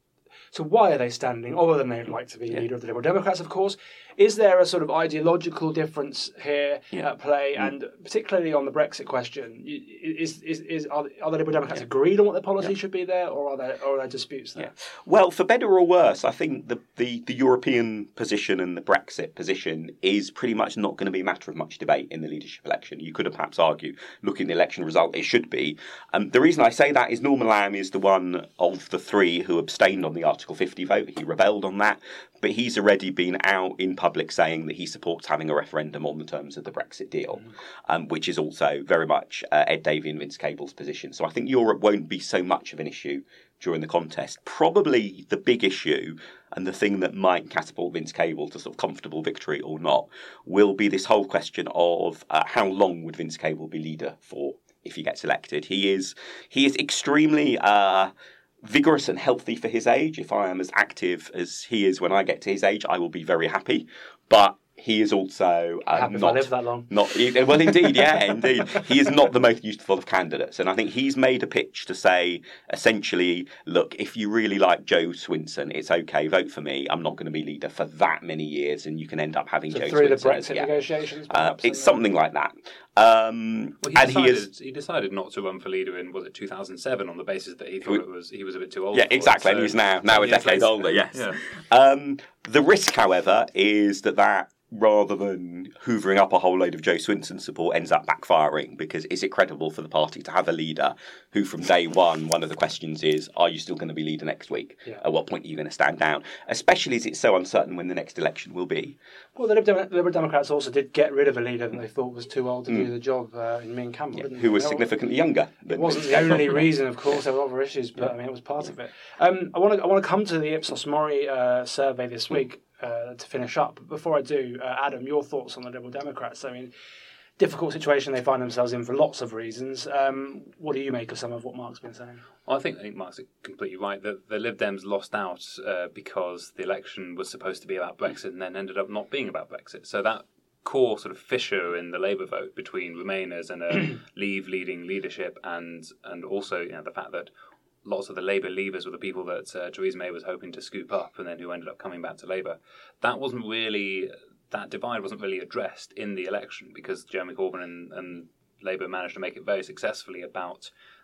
So why are they standing, other than they'd like to be leader of the Liberal Democrats, of course? Is there a sort of ideological difference here Yeah. at play, and particularly on the Brexit question? Is, is, is, are, are the Liberal Democrats agreed on what the policy should be there, or are there, or are there disputes there? Well, for better or worse, I think the, the, the European position and the Brexit position is pretty much not going to be a matter of much debate in the leadership election. You could have perhaps argued, looking at the election result, it should be. Um, the reason I say that is Norman Lamb is the one of the three who abstained on the Article 50 vote. He rebelled on that, but he's already been out in public saying that he supports having a referendum on the terms of the Brexit deal, um, which is also very much uh, Ed Davey and Vince Cable's position. So I think Europe won't be so much of an issue during the contest. Probably the big issue and the thing that might catapult Vince Cable to sort of comfortable victory or not will be this whole question of uh, how long would Vince Cable be leader for if he gets elected. He is he is extremely. Uh, vigorous and healthy for his age. If I am as active as he is when I get to his age, I will be very happy. But he is also uh, not I live that long. not well, indeed, yeah, indeed. He is not the most useful of candidates, and I think he's made a pitch to say essentially, look, if you really like Jo Swinson, it's okay, vote for me. I'm not going to be leader for that many years, and you can end up having So Jo through the Swinson. as- Brexit yeah. negotiations, Uh, it's something like that. Um, Well, he and decided, he is. he decided not to run for leader in was it 2007 on the basis that he thought it was he was a bit too old. Yeah, for it. exactly. and So- he's now now a decade later- older. Yes. Yeah. Um, the risk, however, is that that rather than hoovering up a whole load of Jo Swinson support ends up backfiring? Because is it credible for the party to have a leader who from day one one of the questions is are you still going to be leader next week? Yeah. at what point are you going to stand down? Especially as it's so uncertain when the next election will be. Well, the Liberal, Democrats also did get rid of a leader that they thought was too old to do the job uh, in Ming Campbell, Hmm. who was That significantly younger It wasn't the only reason, of course. There were other issues, but I mean, it was part of it. Um, I want to I want to come to the Ipsos Mori uh, survey this week uh, to finish up. But before I do, uh, Adam, your thoughts on the Liberal Democrats? I mean, difficult situation they find themselves in for lots of reasons. Um, what do you make of some of what Mark's been saying? Well, I think I think Mark's completely right. The, the Lib Dems lost out uh, because the election was supposed to be about Brexit and then ended up not being about Brexit. So that core sort of fissure in the Labour vote between Remainers and a Leave leading leadership, and and also you know the fact that lots of the Labour leavers were the people that uh, Theresa May was hoping to scoop up, and then who ended up coming back to Labour. That wasn't really that divide wasn't really addressed in the election because Jeremy Corbyn and, and Labour managed to make it very successfully about